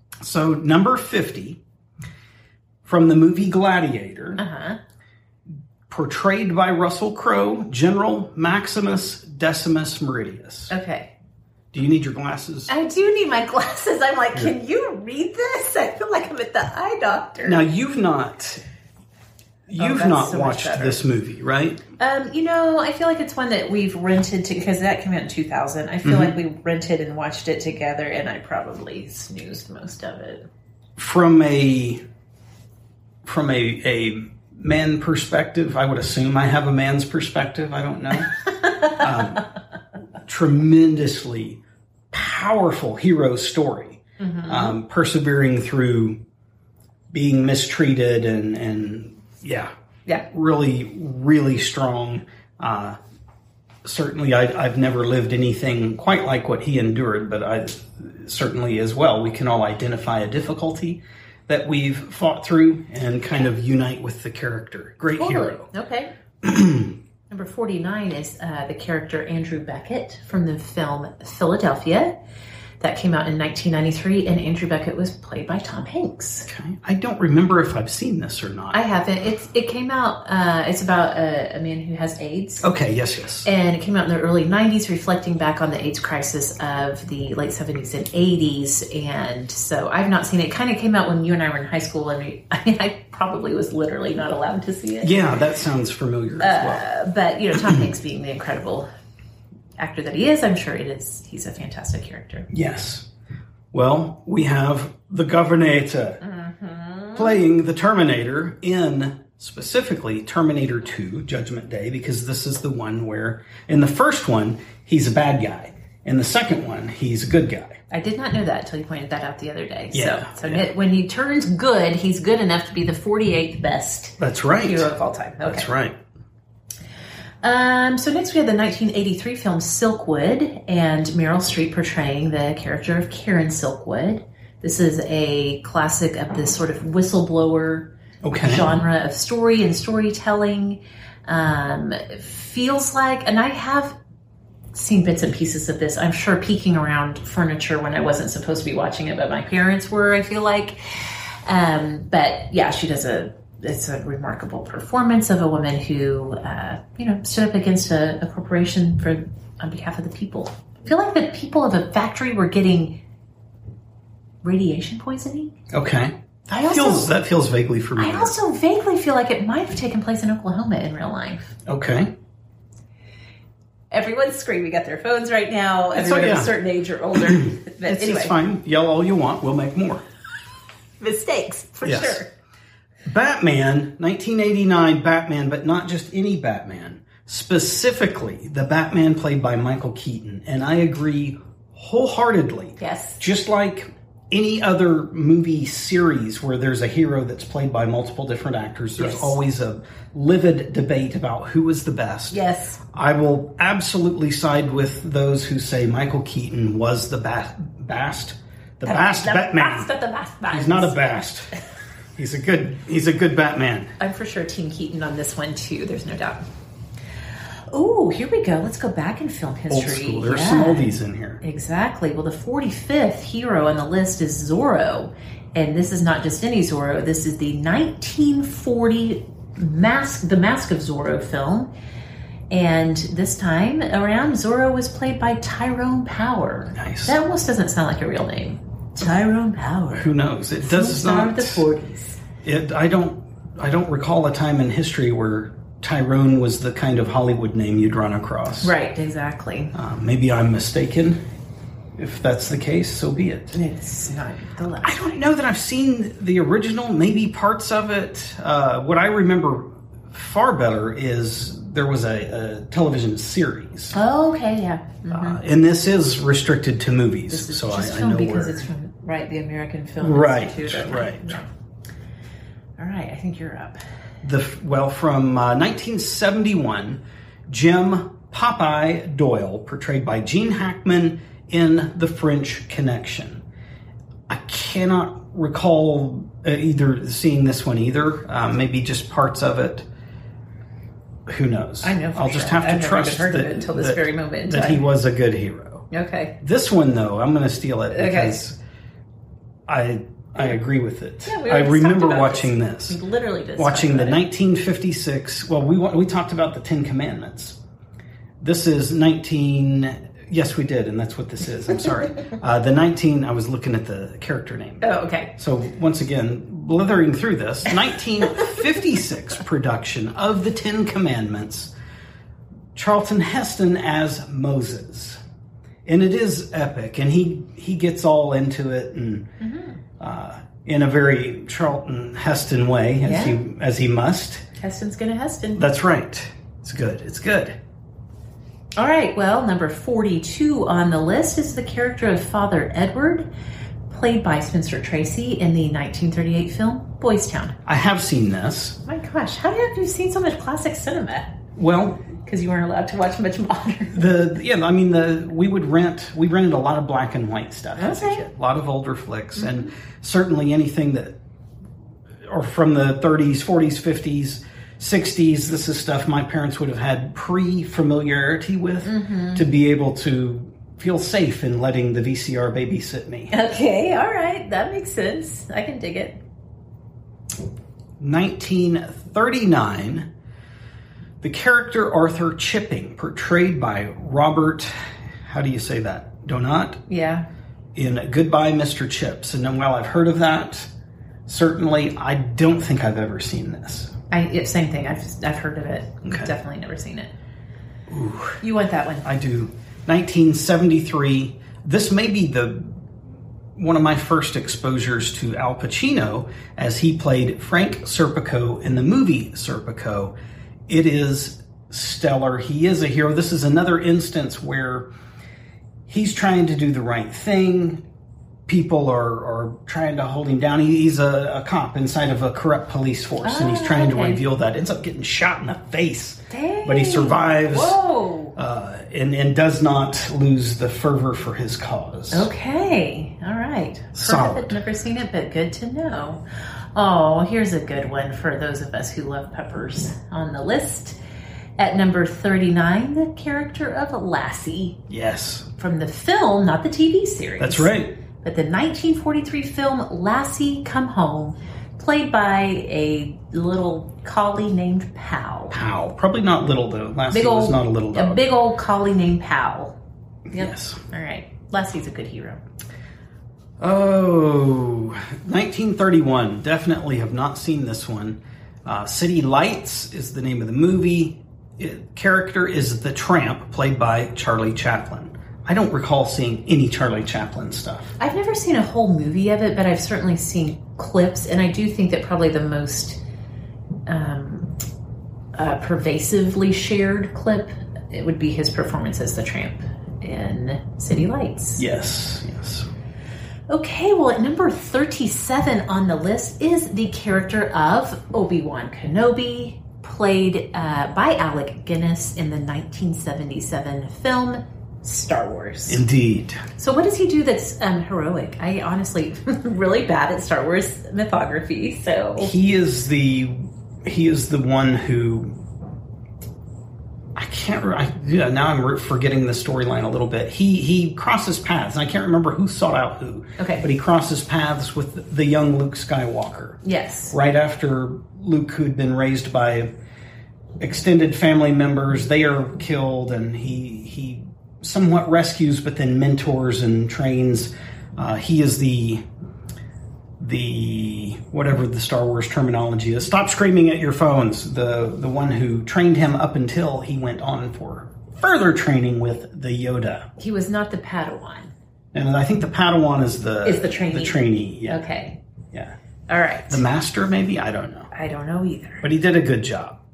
So number fifty from the movie Gladiator, Uh-huh. portrayed by Russell Crowe, General Maximus Decimus Meridius. Okay. Do you need your glasses? I do need my glasses. I'm like, can you read this? I feel like I'm at the eye doctor. Now you've not you've Oh, that's not so much watched better. this movie, right? Um, you know, I feel like it's one that we've rented to because that came out in 2000. I feel like we rented and watched it together, and I probably snoozed most of it. From a from a a man perspective, I would assume I have a man's perspective. I don't know. um, tremendously powerful hero story, um, persevering through being mistreated and and yeah, Yeah. really really strong. Uh, certainly, I, I've never lived anything quite like what he endured, but I certainly as well. We can all identify a difficulty that we've fought through and kind of unite with the character. Great hero. Okay. Number 49 is uh, the character Andrew Beckett from the film Philadelphia. that came out in 1993, and Andrew Beckett was played by Tom Hanks. Okay. I don't remember if I've seen this or not. I haven't. It's it came out. Uh, it's about a, a man who has AIDS. okay, yes, yes. And it came out in the early 90s, reflecting back on the AIDS crisis of the late 70s and 80s. And so I've not seen it. it kind of came out when you and I were in high school, and we, I, mean, I probably was literally not allowed to see it. yeah, that sounds familiar as well. But, you know, Tom Hanks being the incredible actor that he is, I'm sure it is. He's a fantastic character. Yes. Well, we have the Governator Mm-hmm. playing the Terminator in specifically Terminator 2 Judgment Day because this is the one where in the first one he's a bad guy. In the second one he's a good guy. I did not know that until you pointed that out the other day. Yeah, so so when he turns good, he's good enough to be the 48th best That's right. hero of all time. Okay. That's right. Um, so next we had the 1983 film Silkwood and Meryl Streep portraying the character of Karen Silkwood. This is a classic of this sort of whistleblower Okay. genre of story and storytelling. Um, feels like, and I have seen bits and pieces of this. I'm sure peeking around furniture when I wasn't supposed to be watching it, but my parents were. I feel like, um, but yeah, she does a. It's a remarkable performance of a woman who, uh, you know, stood up against a, a corporation for on behalf of the people. I feel like the people of a factory were getting radiation poisoning. Okay. That I also- feels that feels vaguely I familiar. also vaguely feel like it might have taken place in Oklahoma in real life. okay. Everyone's screaming at their phones right now. all- Everyone of yeah. a certain age or older. But It's, anyway, it's fine. Yell all you want. We'll make more. mistakes for Yes. sure. Batman, 1989 Batman, but not just any Batman. Specifically, the Batman played by Michael Keaton. And I agree wholeheartedly. Yes. Just like any other movie series where there's a hero that's played by multiple different actors, there's Yes. always a livid debate about who is the best. Yes. I will absolutely side with those who say Michael Keaton was the best, best the best The Batman. best of the best He's Batmans. not a bast. He's a good. He's a good Batman. I'm for sure Team Keaton on this one too. There's no doubt. Oh, here we go. Let's go back in film history. Old school. There's some Yeah. oldies in here. Exactly. Well, the 45th hero on the list is Zorro. And this is not just any Zorro. This is the 1940 Mask, the Mask of Zorro film. And this time around, Zorro was played by Tyrone Power. Nice. That almost doesn't sound like a real name. Tyrone Power. Who knows? It does Star not. of the 40s. It, I don't. I don't recall a time in history where Tyrone was the kind of Hollywood name you'd run across. Right, exactly. Uh, maybe I'm mistaken. If that's the case, so be it. It's not the last. I don't know that I've seen the original. Maybe parts of it. Uh, what I remember far better is there was a, a television series. Oh, okay, yeah. Uh, and this is restricted to movies, so I, Mm-hmm. just I film know because where. it's from right the American Film right, Institute. I think. right. All right, I think you're up. The f- well from uh, 1971, Jim Popeye Doyle, portrayed by Gene Hackman in The French Connection. I cannot recall uh, either seeing this one either. Uh, maybe just parts of it. Who knows? I know for I'll just sure. have to I've never trust even heard of that, it until this that- very moment in that time. he was a good hero. Okay. This one though, I'm going to steal it Okay. because I I agree with it. Yeah, we I already just remember talked about watching this. this, We literally just watching talked the about it. 1956. Well, we wa- we talked about the Ten Commandments. This is 19. Yes, we did, and that's what this is. I'm sorry. uh, the 19. I was looking at the character name. Oh, okay. So once again, blithering through this 1956 production of the Ten Commandments, Charlton Heston as Moses, and it is epic, and he he gets all into it and. Uh, in a very Charlton Heston way, as Yeah. he as he must. Heston's gonna Heston. That's right. It's good. It's good. All right. Well, number forty-two on the list is the character of Father Edward, played by Spencer Tracy in the nineteen thirty-eight film Boys Town. I have seen this. My gosh, how have you seen so much classic cinema? Well, Because you weren't allowed to watch much modern. The yeah, I mean the we would rent we rented a lot of black and white stuff as a Okay. kid, a lot of older flicks, and certainly anything that or from the 30s, 40s, 50s, 60s. This is stuff my parents would have had pre familiarity with to be able to feel safe in letting the VCR babysit me. Okay, all right, that makes sense. I can dig it. 1939, the character Arthur Chipping, portrayed by Robert, how do you say that? Donat? Yeah. in Goodbye, Mr. Chips. And while I've heard of that, certainly I don't think I've ever seen this. I yeah, same thing. I've I've heard of it. Definitely never seen it. You want that one? I do. 1973. This may be the one of my first exposures to Al Pacino as he played Frank Serpico in the movie Serpico. It is stellar. He is a hero. This is another instance where he's trying to do the right thing. People are, are trying to hold him down. He- He's a, a cop inside of a corrupt police force, and he's trying to reveal that. Ends up getting shot in the face, but he survives Whoa. uh, and, and does not lose the fervor for his cause. Okay. All right. Heard of Solid. it, Never seen it, but good to know. Oh, here's a good one for those of us who love peppers on the list. At number 39, the character of Lassie Yes, from the film, not the TV series. that's right. But the 1943 film Lassie Come Home, played by a little collie named Pal. How? Probably not little though. Lassie Big old, was not a little dog. A big old collie named Pal. yes. All right. Lassie's a good hero. Oh, 1931. Definitely have not seen this one. Uh, City Lights is the name of the movie. It, character is the Tramp, played by Charlie Chaplin. I don't recall seeing any Charlie Chaplin stuff. I've never seen a whole movie of it, but I've certainly seen clips, and I do think that probably the most um, uh, pervasively shared clip it would be his performance as the tramp in City Lights. Yes, yes. Okay, well, at number 37 on the list is the character of Obi Wan Kenobi, played uh, by Alec Guinness in the 1977 film Star Wars. Indeed. so, what does he do that's um, heroic? I honestly really bad at Star Wars mythography, so. He is the he is the one who I can't. re- I, yeah, now I'm re- forgetting the storyline a little bit. He he crosses paths, and I can't remember who sought out who. Okay. but he crosses paths with the young Luke Skywalker Yes. right after Luke, who'd been raised by extended family members, they are killed, and he he somewhat rescues, but then mentors and trains. Uh, he is the the whatever the Star Wars terminology is. Stop screaming at your phones. The the one who trained him up until he went on for further training with the Yoda, He was not the Padawan. and I think the Padawan is the Is the trainee. The trainee, yeah, Okay. yeah. All right. The master, maybe I don't know, I don't know either. but he did a good job.